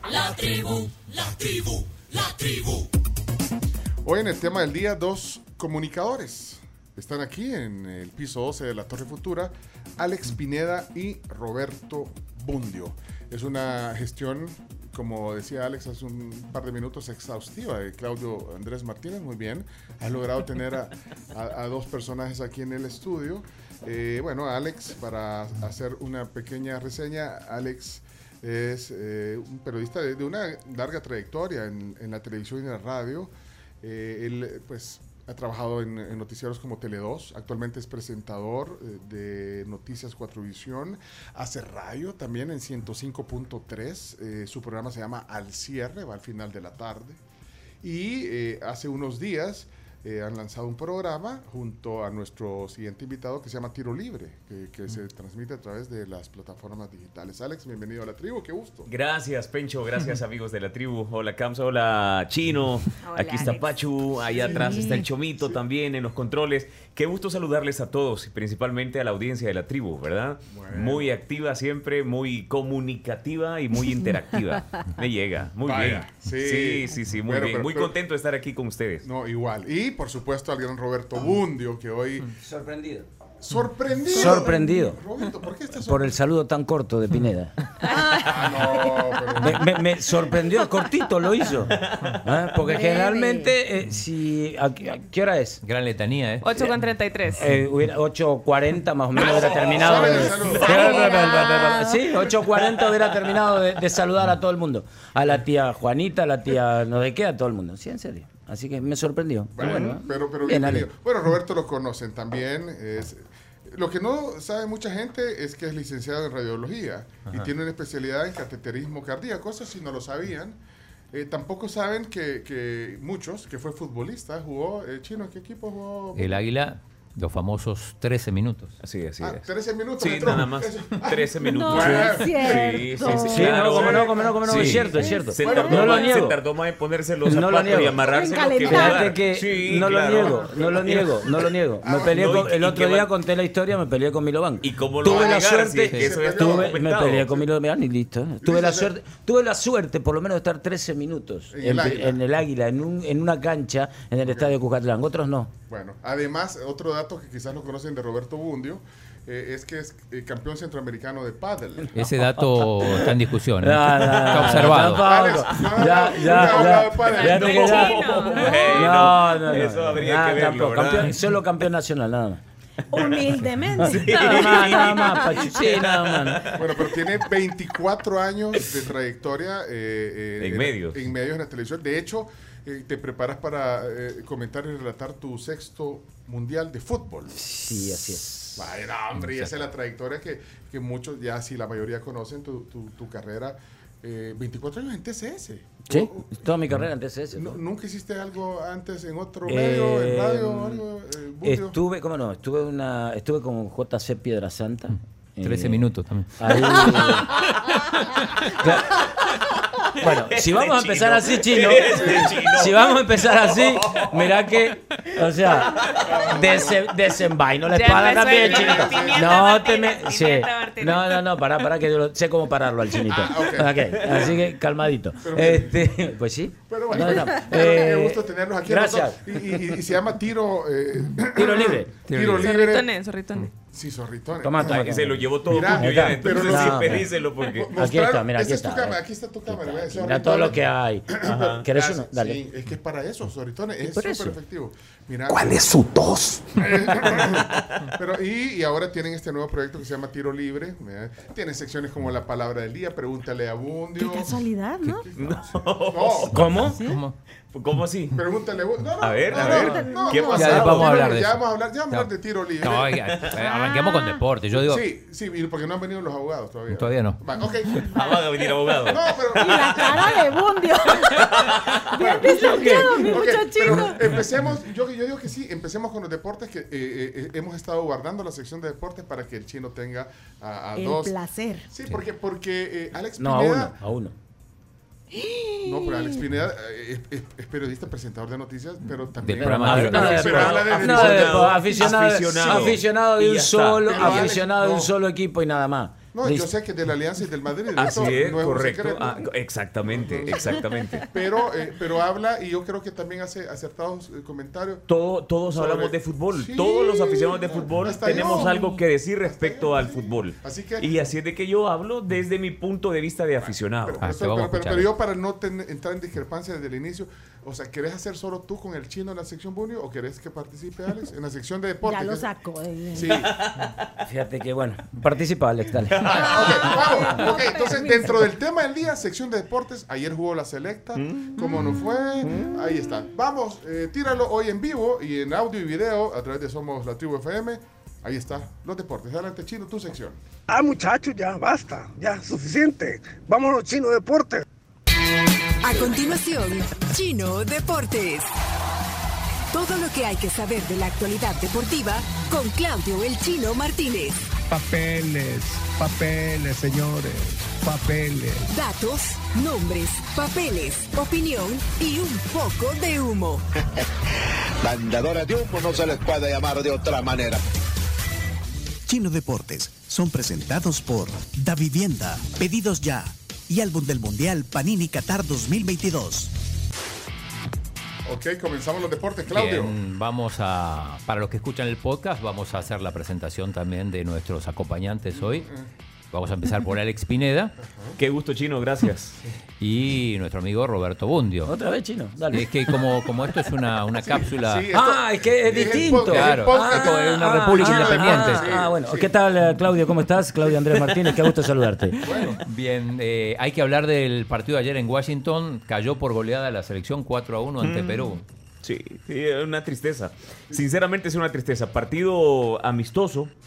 La tribu, la tribu, la tribu. Hoy en el tema del día, dos comunicadores. Están aquí en el piso 12 de la Torre Futura, Alex Pineda y Roberto Bundio. Es una gestión, como decía Alex hace un par de minutos, exhaustiva de Claudio Andrés Martínez. Muy bien, has logrado tener a, a- a dos personajes aquí en el estudio. Eh, bueno, Alex, para hacer una pequeña reseña, Alex es eh, un periodista de, de una larga trayectoria en, en la televisión y en la radio. Eh, él, eh, pues, ha trabajado en, en noticieros como Tele2, actualmente es presentador eh, de Noticias Cuatrovisión, hace radio también en 105.3, eh, su programa se llama Al Cierre, va al final de la tarde, y eh, hace unos días eh, han lanzado un programa junto a nuestro siguiente invitado que se llama Tiro Libre, que, que se transmite a través de las plataformas digitales. Alex, bienvenido a la tribu, qué gusto. Gracias, Pencho. Gracias, amigos de la tribu. Hola, Camsa. Hola, Chino. Hola, Aquí está Alex. Pachu. Ahí atrás está el Chomito también en los controles. Qué gusto saludarles a todos y principalmente a la audiencia de la tribu, ¿verdad? Muy activa siempre, muy comunicativa y muy interactiva. Me llega. Muy Vaya, bien. sí. Sí, sí, sí, muy Bueno, bien. pero- muy pero- contento de estar aquí con ustedes. No, igual. Y por supuesto al gran Roberto Bundio, que hoy... Sorprendido. Sorprendido. Sorprendido. Roberto, ¿por qué estás Por el saludo tan corto de Pineda. Ah, no, pero- Me, me- me sorprendió, cortito lo hizo. ¿Ah? Porque Breve. generalmente, eh, si. ¿a qué, a qué hora es? Gran letanía, ¿eh? 8 con 33. Eh, hubiera 8.40 más o menos Ah, hubiera terminado. solo de- el saludo. Exagerado. Sí, 8.40 hubiera terminado de, de saludar a todo el mundo. A la tía Juanita, a la tía no de qué, a todo el mundo. Sí, en serio. Así que me sorprendió. Pero Bueno, bueno, ¿eh? pero, pero bien, bienvenido. Ale. Bueno, Roberto lo conocen también. es- lo que no sabe mucha gente es que es licenciado en radiología y tiene una especialidad en cateterismo cardíaco. Eso si no lo sabían. Eh, tampoco saben que, que muchos, que fue futbolista, jugó eh, chino. ¿Qué equipo jugó? El águila, los famosos 13 minutos. Así, así Ah, es. 13 minutos. Sí, entró. nada más. Eso. 13 minutos. No es Sí, cierto. Sí, no, cómo no, cómo no, cómo no, es cierto, es cierto. Se Bueno, tardó, no lo más, se niego. tardó más en ponerse los No lo zapatos y niego. amarrarse En los que calentar. jugar. Fíjate que Sí, no claro. Ah, lo niego, no lo niego, no lo niego. Me peleé no, con- y- el y otro qué día va- conté la historia, me peleé con Milovan. ¿Y cómo lo va Tuve a la negar suerte, si eso ya estaba tuve- me documentado? peleé con Milovan y listo. ¿eh? Tuve la suerte, tuve la suerte por lo menos de estar 13 minutos En en, el Águila. en el Águila, en, un- en una cancha en el estadio Cucatlán, otros no. Bueno, además, otro dato que quizás no conocen de Roberto Bundio eh, es que es eh, campeón centroamericano de pádel. Ese dato está en discusión. ¿eh? No, no, no, está no, observado. tampoco. Alex, no, no, Ya, no, ya, no, ya. no, para. Fíjate que No, ya- no, No, bueno, no, no, eso no, habría nada, que verlo, tampoco. ¿verdad? Campeón- solo campeón nacional, nada más. Humildemente. Nada más, nada más, Pachu. Sí, nada más. Bueno, pero tiene 24 años de trayectoria eh, eh, En medios. En medios, en la televisión. De hecho, eh, te preparas para eh, comentar y relatar tu sexto mundial de fútbol. Sí, así es. Vaya, no, hombre, y esa es la trayectoria que, que muchos, ya si la mayoría conocen tu, tu- tu carrera. eh, 24 años en TCS. Sí, toda mi carrera en TCS. No- ¿Nunca hiciste algo antes en otro Eh, medio, en radio o algo? eh, Bundio? Estuve, ¿cómo no? Estuve, una, estuve con JC Piedra Santa. 13 eh, Mm. minutos también. ahí- Claro. Bueno, si vamos a Este empezar chino. así, chino, Este chino. si vamos a empezar así, mirá que, o sea, dese- desenvaino la Ya espada empezó también, el chino. Pimienta No te Martínez, me- Pimienta sí. Martínez. No, no, no, pará, pará, que yo lo- sé cómo pararlo al chinito. Ah, ok. Ok, Así que calmadito. Pero- Este, pues sí. Pero bueno, No, no, pero eh, qué gusto tenerlos aquí. a los Gracias. dos. Y, y- y se llama tiro. eh, Tiro libre. Tiro, libre. Zorritones, zorritones. Sí, zorritones. Toma, toma, Y se lo llevó todo Mirá, Cuyo ya, acá, entonces pero no- sí, No. pedíselo porque... Mo- Aquí está, mostrar- mira, aquí esta es tu está, cámara, eh. aquí está tu cámara. vea, ese Mira todo ornitorrinco. lo que hay. ¿Querés uno? Gracias, Dale. Ah, Sí, es que es para eso, oritones, es por súper eso. efectivo. Mira, ¿Cuál es su tos? Pero, y, y ahora tienen este nuevo proyecto que se llama Tiro Libre. mira, Tiene secciones como la palabra del día, pregúntale a Bundio. Qué casualidad, ¿no? No, ¿Cómo? ¿Cómo? ¿Cómo así? pregúntale a Bundio. No, no, A ver, no, a no, ver, no, ¿qué no, pasó? no, Ya vamos a no, hablar de Ya eso. vamos a hablar, ya vamos a hablar de Tiro Libre. No, oiga, eh, arranquemos con deporte. Yo digo, Sí, sí, y porque no han venido los abogados todavía. Todavía no. Va, ok. Ah, van a venir abogados. No, pero. Y la cara de Bundio. Bien desbloqueado, mi Ok, muchachito. pero empecemos, yo, yo digo que sí, empecemos con los deportes que eh, eh, eh, hemos estado guardando la sección de deportes para que el chino tenga a, a El dos. placer. Sí, porque, porque eh, Alex No, a uno, Pineda. a uno. No, pero Alex Pineda eh, es, es- es periodista, presentador de noticias, pero también. Del programa Ah, de- pero- no, pero habla de- No, aficionado, de- aficionado, aficionado. aficionado de Y un ya está. solo, Pero Alex, aficionado de no. un solo equipo y nada más. No, yo Listo. sé que de la Alianza y del Madrid. Así eso es, no un correcto. secreto. Ah, exactamente, exactamente. Pero, eh, pero habla y yo creo que también hace acertados eh, comentarios. Todo- todos Sobre- hablamos de fútbol. Sí. todos los aficionados de fútbol Hasta tenemos yo. algo que decir respecto al fútbol. Así que- y así es de que yo hablo desde mi punto de vista de aficionado. Pero, Ah, pero- te vamos pero- a pero- escuchar. pero yo para no ten- entrar en discrepancia desde el inicio, o sea, ¿querés hacer solo tú con el chino en la sección Bunio o querés que participe Alex en la sección de deporte? Ya lo Que- sacó. eh. Sí. Fíjate que bueno. Participa, Alex, dale. Ah, ok, vamos. Ok, No, entonces permiso. dentro del tema del día, sección de deportes, ayer jugó la selecta, Mm. cómo nos fue, ahí está. Vamos, eh, tíralo hoy en vivo y en audio y video a través de Somos la Tribu FM, ahí está, los deportes. Adelante, chino, tu sección. Ah, muchachos, ya basta, ya suficiente. Vámonos, chino deporte. A continuación, Chino Deportes. Todo lo que hay que saber de la actualidad deportiva con Claudio El Chino Martínez. Papeles, papeles, señores, papeles. Datos, nombres, papeles, opinión y un poco de humo. Bandadora de humo no se les puede llamar de otra manera. Chino Deportes son presentados por Da Vivienda, Pedidos Ya y Álbum del Mundial Panini Qatar 2022. Ok, comenzamos los deportes, Claudio. Bien, vamos a, para los que escuchan el podcast, vamos a hacer la presentación también de nuestros acompañantes hoy. Vamos a empezar por Alex Pineda Qué gusto, chino, gracias. y nuestro amigo Roberto Bundio. Otra vez, chino. Y Dale. es que como, como esto es una, una cápsula... sí, Ah, es que es Es el distinto. podcast, Claro, podcast. esto es una república ah, independiente. sí, Ah, bueno. sí. ¿Qué tal, eh, Claudio? ¿Cómo estás? Claudio Andrés Martínez, qué gusto saludarte. Bien, eh, hay que hablar del partido de ayer en Washington. Cayó por goleada la selección 4 a 1 ante Perú. Mm. Sí, sí, es una tristeza. Sinceramente es una tristeza. Partido amistoso,